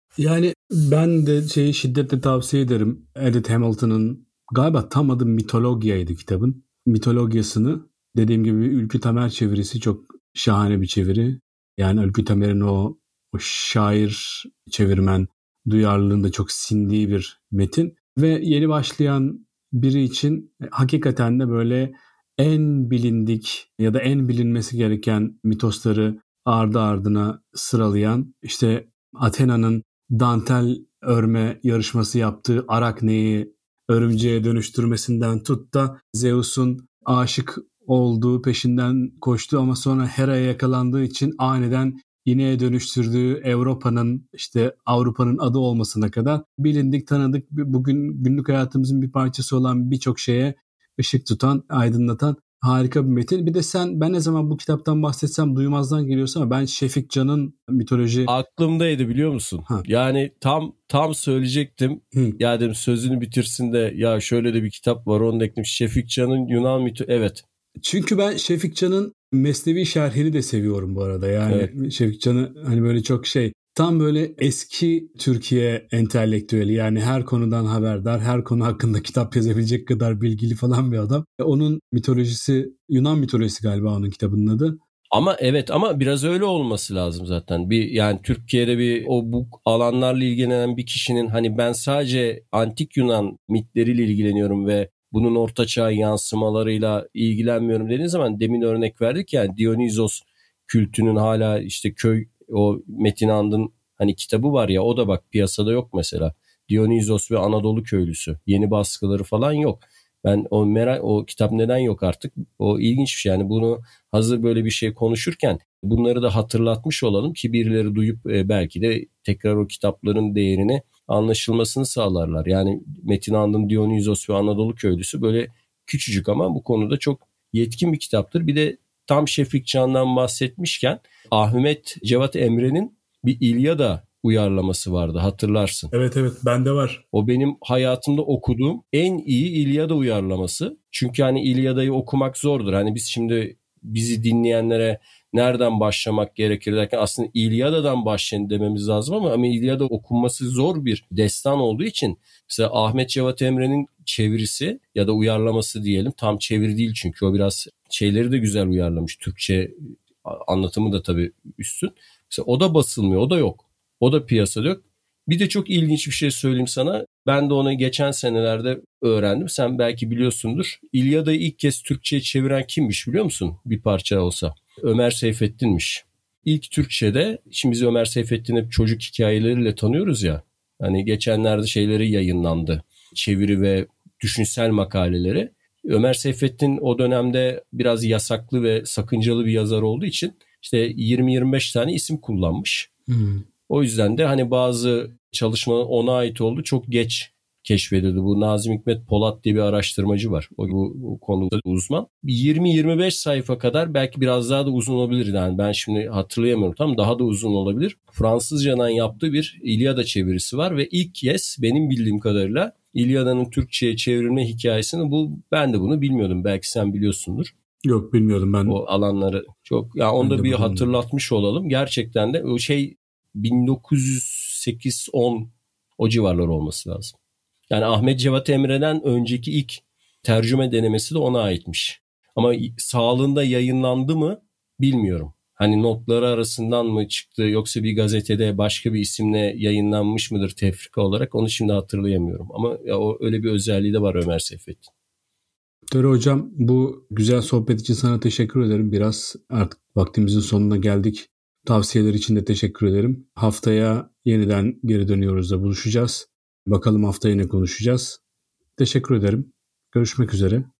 Yani ben de şeyi şiddetle tavsiye ederim. Edith Hamilton'ın galiba tam adı Mitologya'ydı kitabın. Mitologyasını dediğim gibi Ülkü Tamer çevirisi çok şahane bir çeviri. Yani Ülkü Tamer'in o, o şair çevirmen duyarlılığında çok sindiği bir metin. Ve yeni başlayan biri için hakikaten de böyle en bilindik ya da en bilinmesi gereken mitosları ardı ardına sıralayan işte Athena'nın dantel örme yarışması yaptığı Arakne'yi örümceğe dönüştürmesinden tut da Zeus'un aşık olduğu peşinden koştu ama sonra Hera'ya yakalandığı için aniden ineğe dönüştürdüğü Avrupa'nın işte Avrupa'nın adı olmasına kadar bilindik tanıdık bugün günlük hayatımızın bir parçası olan birçok şeye ışık tutan, aydınlatan harika bir metin. Bir de sen ben ne zaman bu kitaptan bahsetsem duymazdan geliyorsun ama ben Şefik Can'ın mitoloji... Aklımdaydı biliyor musun? Ha. Yani tam tam söyleyecektim. Hı. Ya dedim sözünü bitirsin de ya şöyle de bir kitap var onu eklemiş. Şefik Can'ın Yunan mito evet. Çünkü ben Şefik Can'ın Mesnevi şerhini de seviyorum bu arada. Yani evet. Şefik Can'ı hani böyle çok şey tam böyle eski Türkiye entelektüeli yani her konudan haberdar, her konu hakkında kitap yazabilecek kadar bilgili falan bir adam. Onun mitolojisi Yunan mitolojisi galiba onun kitabının adı. Ama evet ama biraz öyle olması lazım zaten. Bir yani Türkiye'de bir o bu alanlarla ilgilenen bir kişinin hani ben sadece antik Yunan mitleriyle ilgileniyorum ve bunun ortaçağ yansımalarıyla ilgilenmiyorum dediğin zaman demin örnek verdik yani Dionizos kültünün hala işte köy o Metin And'ın hani kitabı var ya o da bak piyasada yok mesela. Dionizos ve Anadolu köylüsü. Yeni baskıları falan yok. Ben o merak o kitap neden yok artık? O ilginç bir şey. Yani bunu hazır böyle bir şey konuşurken bunları da hatırlatmış olalım ki birileri duyup e, belki de tekrar o kitapların değerini anlaşılmasını sağlarlar. Yani Metin Andın Dionizos ve Anadolu köylüsü böyle küçücük ama bu konuda çok yetkin bir kitaptır. Bir de tam Şefik Can'dan bahsetmişken Ahmet Cevat Emre'nin bir İlyada uyarlaması vardı hatırlarsın. Evet evet bende var. O benim hayatımda okuduğum en iyi İlyada uyarlaması. Çünkü hani İlyada'yı okumak zordur. Hani biz şimdi bizi dinleyenlere nereden başlamak gerekir derken aslında İlyada'dan başlayın dememiz lazım ama, ama İlyada okunması zor bir destan olduğu için mesela Ahmet Cevat Emre'nin çevirisi ya da uyarlaması diyelim tam çeviri değil çünkü o biraz şeyleri de güzel uyarlamış. Türkçe anlatımı da tabii üstün. Mesela o da basılmıyor o da yok. O da piyasada yok. Bir de çok ilginç bir şey söyleyeyim sana. Ben de onu geçen senelerde öğrendim. Sen belki biliyorsundur. İlyada'yı ilk kez Türkçe'ye çeviren kimmiş biliyor musun? Bir parça olsa. Ömer Seyfettin'miş. İlk Türkçe'de, şimdi biz Ömer Seyfettin'i hep çocuk hikayeleriyle tanıyoruz ya. Hani geçenlerde şeyleri yayınlandı. Çeviri ve düşünsel makaleleri. Ömer Seyfettin o dönemde biraz yasaklı ve sakıncalı bir yazar olduğu için işte 20-25 tane isim kullanmış. Hmm. O yüzden de hani bazı çalışma ona ait oldu. Çok geç keşfedildi. Bu Nazım Hikmet Polat diye bir araştırmacı var. O bu, bu konuda uzman. 20-25 sayfa kadar belki biraz daha da uzun olabilir. Yani ben şimdi hatırlayamıyorum tam daha da uzun olabilir. Fransızcadan yaptığı bir İlyada çevirisi var ve ilk kez benim bildiğim kadarıyla İlyada'nın Türkçe'ye çevrilme hikayesini bu ben de bunu bilmiyordum. Belki sen biliyorsundur. Yok bilmiyordum ben. O alanları çok ya yani onu da bir hatırlatmış olalım. Gerçekten de o şey 1908-10 o civarlar olması lazım. Yani Ahmet Cevat Emre'den önceki ilk tercüme denemesi de ona aitmiş. Ama sağlığında yayınlandı mı bilmiyorum. Hani notları arasından mı çıktı yoksa bir gazetede başka bir isimle yayınlanmış mıdır tefrika olarak onu şimdi hatırlayamıyorum. Ama ya o öyle bir özelliği de var Ömer Seyfettin. Tere Hocam bu güzel sohbet için sana teşekkür ederim. Biraz artık vaktimizin sonuna geldik. Tavsiyeler için de teşekkür ederim. Haftaya yeniden geri dönüyoruz da buluşacağız. Bakalım haftaya ne konuşacağız. Teşekkür ederim. Görüşmek üzere.